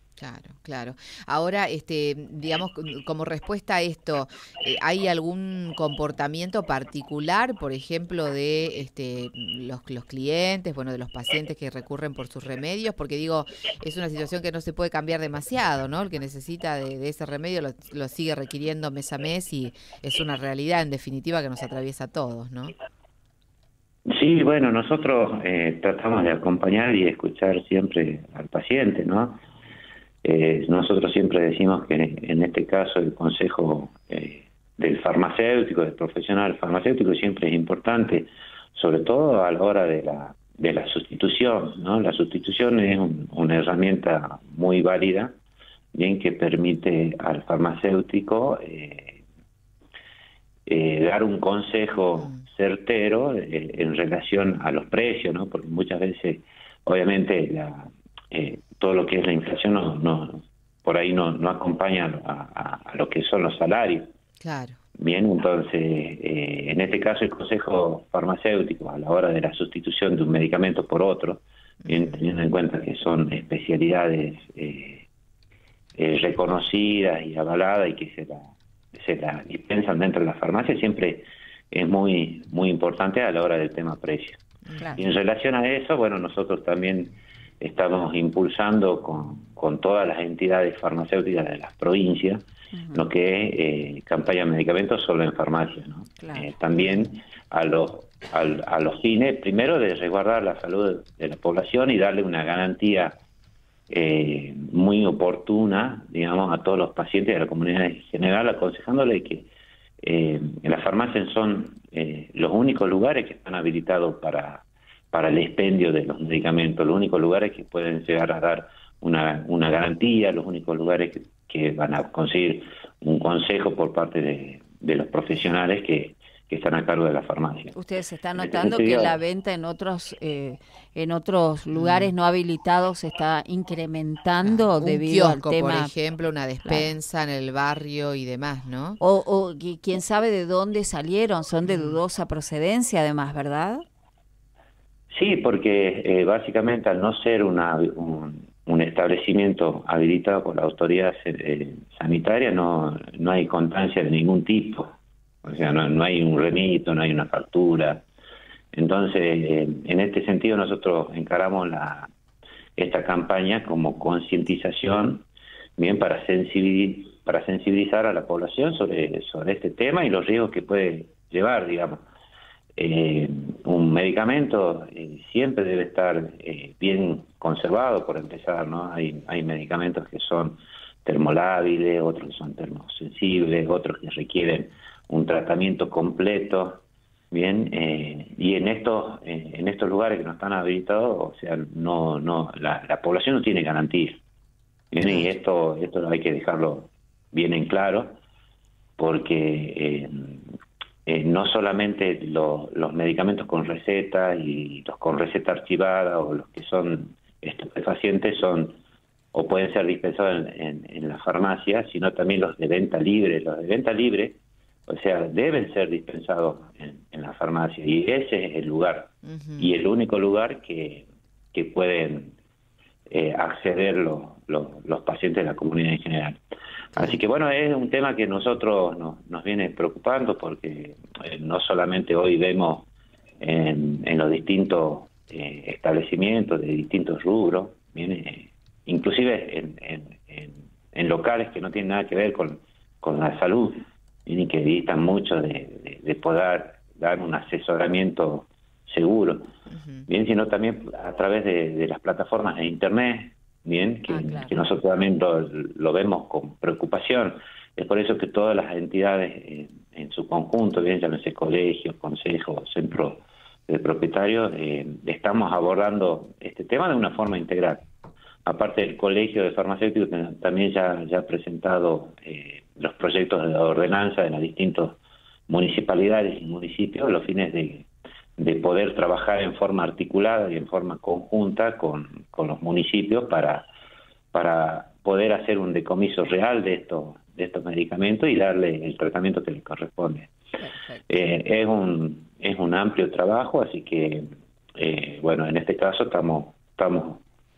Claro, claro. Ahora, este, digamos, como respuesta a esto, eh, ¿hay algún comportamiento particular, por ejemplo, de este, los, los clientes, bueno, de los pacientes que recurren por sus remedios? Porque digo, es una situación que no se puede cambiar demasiado, ¿no? El que necesita de, ese remedio lo, lo sigue requiriendo mes a mes y es una realidad, en definitiva, que nos atraviesa a todos, ¿no? Sí, bueno, nosotros eh, tratamos de acompañar y escuchar siempre al paciente, ¿no? Eh, nosotros siempre decimos que en este caso el consejo eh, del farmacéutico, del profesional farmacéutico, siempre es importante, sobre todo a la hora de la, de la sustitución. ¿no? La sustitución es una herramienta muy válida, bien que permite al farmacéutico eh, eh, dar un consejo certero eh, en relación a los precios, ¿no? porque muchas veces, obviamente, la, todo lo que es la inflación no, no por ahí no, no acompaña a, a, lo que son los salarios. Claro. Bien, entonces, eh, en este caso el consejo farmacéutico a la hora de la sustitución de un medicamento por otro, bien, teniendo en cuenta que son especialidades eh, eh, reconocidas y avaladas y que se la, se la dispensan dentro de la farmacia, siempre es muy, muy importante a la hora del tema precio. Y en relación a eso, bueno, nosotros también estamos impulsando con, con todas las entidades farmacéuticas de las provincias lo que es eh, campaña de medicamentos solo en farmacia. ¿no? Eh, también a los, a, los fines, primero, de resguardar la salud de la población y darle una garantía eh, muy oportuna, digamos, a todos los pacientes de la comunidad en general, aconsejándole que eh, las farmacias son los únicos lugares que están habilitados para para el expendio de los medicamentos, los únicos lugares que pueden llegar a dar una, una garantía, los únicos lugares que, van a conseguir un consejo por parte de, los profesionales que, están a cargo de la farmacia. Ustedes están notando que la venta en otros eh, en otros lugares mm. no habilitados se está incrementando debido al tema. por ejemplo, una despensa en el barrio y demás, ¿no? O, o quién sabe de dónde salieron, son de mm. dudosa procedencia, además, ¿verdad? Sí, porque eh, básicamente al no ser una, un, establecimiento habilitado por la autoridad eh, sanitaria no, no hay constancia de ningún tipo. O sea, no, no hay un remito, no hay una factura. Entonces, eh, en este sentido nosotros encaramos la, esta campaña como concientización, bien para sensibilizar, para sensibilizar a la población sobre, sobre este tema y los riesgos que puede llevar, digamos. Eh, un medicamento eh, siempre debe estar eh, bien conservado, por empezar, ¿no? Hay, hay medicamentos que son termolábiles, otros que son termosensibles, otros que requieren un tratamiento completo, bien, y en estos en estos lugares que no están habilitados, o sea, no no la, la población no tiene garantía, bien, y esto esto hay que dejarlo bien en claro, porque eh, no solamente los medicamentos con receta y los con receta archivada o los que son estupefacientes son o pueden ser dispensados en, la farmacia, sino también los de venta libre. Los de venta libre, o sea, deben ser dispensados en, la farmacia y ese es el lugar y el único lugar que, que pueden eh, acceder los, los pacientes de la comunidad en general. Así que bueno, es un tema que nosotros nos viene preocupando porque eh, no solamente hoy vemos en, los distintos eh, establecimientos de distintos rubros, viene, inclusive en, en, locales que no tienen nada que ver con, con la salud, y que distan mucho de, poder dar un asesoramiento seguro, bien, sino también a través de las plataformas de Internet, bien, ah, que, nosotros también lo, vemos con preocupación. Es por eso que todas las entidades en, su conjunto, bien, llámese colegios, consejos, centros de propietarios, eh, estamos abordando este tema de una forma integral. Aparte del colegio de farmacéuticos, también ya, ya ha presentado eh, los proyectos de ordenanza de las distintas municipalidades y municipios, los fines de de poder trabajar en forma articulada y en forma conjunta con, con los municipios para, para poder hacer un decomiso real de estos de estos medicamentos y darle el tratamiento que les corresponde. Eh, es un es un amplio trabajo, así que eh, bueno, en este caso estamos estamos